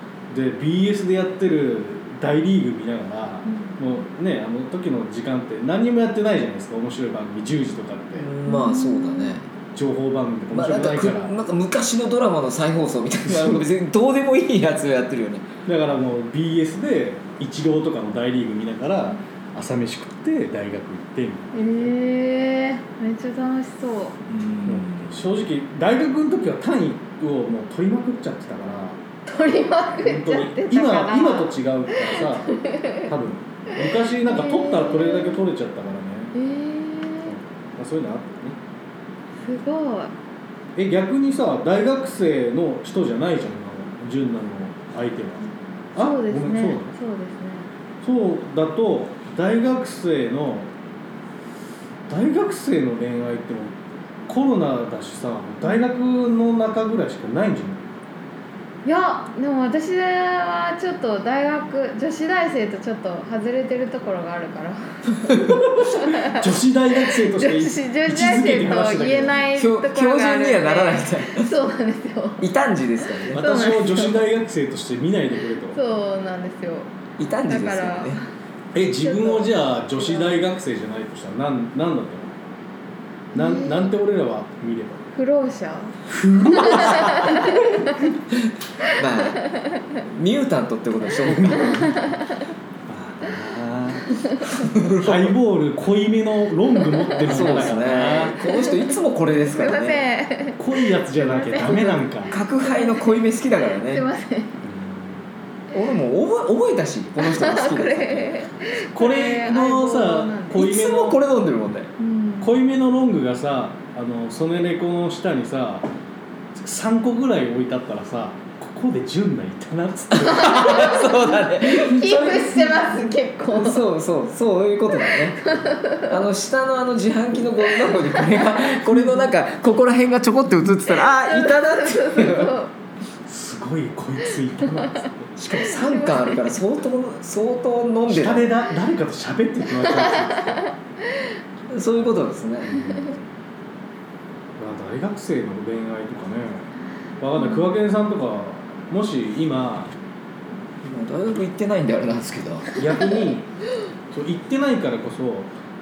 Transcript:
で BS でやってる大リーグ見ながら、もうねあの時の時間って何にもやってないじゃないですか面白い番組10時とかって、まあそうだね、情報番組とかま面あ、白くななんかいくから、なんか昔のドラマの再放送みたいなの別に どうでもいいやつをやってるよねだからもう BS でイチローとかの大リーグ見ながら朝飯食って大学行ってみたいな。えー、めっちゃ楽しそう。うん正直大学の時は単位をもう取りまくっちゃってたから取りまくっ本ちゃって当にたから。今今と違うからさ多分昔なんか取ったらこれだけ取れちゃったからね、えー、まあ、そういうのあったすごい。ねえ逆にさ大学生の人じゃないじゃん今純奈の相手はあそうですごめんね。そそううなのそうだと大学生の大学生の恋愛ってもうコロナだしさ大学の中ぐらいしかないんじゃないいやでも私はちょっと大学女子大生とちょっと外れてるところがあるから女子大学生と女して子い女子大生と言えいないとこ標標ろがあ準るにんではならないみたいそうなんですよな異端児ですからね私を女子大学生として見ないでくれとそうなんですよ異端児ですからねえ自分をじゃあ女子大学生じゃないとしたら何なんだと思うなんなんて俺らは見れば不老者まあミュータントってことでしょハイボール濃いめのロング持ってるんそうだでかすらねなこの人いつもこれですすかいらまねせん濃いやつじゃなきゃダメなんか角杯の濃いめ好きだからすいねません俺もう覚え覚えたしこの人が好き こだかられこれのさ濃いいめつものこれ飲んでるもんねうん濃いめのロングがさあのソネレコの下にさ3個ぐらい置いてあったらさここで純なったなっつって そうだねキープしてます結構そうそうそういうことだねあの下のあの自販機のゴミ箱にこれがこれのなんかここら辺がちょこって映ってたらあーいたなってそうそうそうすごいこいついたなっつってしかも3巻あるから相当相当飲んで下でるだ誰かと喋ってきましたまあそういうことですね 大学生の恋愛とかねわかんない桑健さんとかもし今今大学行ってないんであれなんですけど逆にそう行ってないからこそ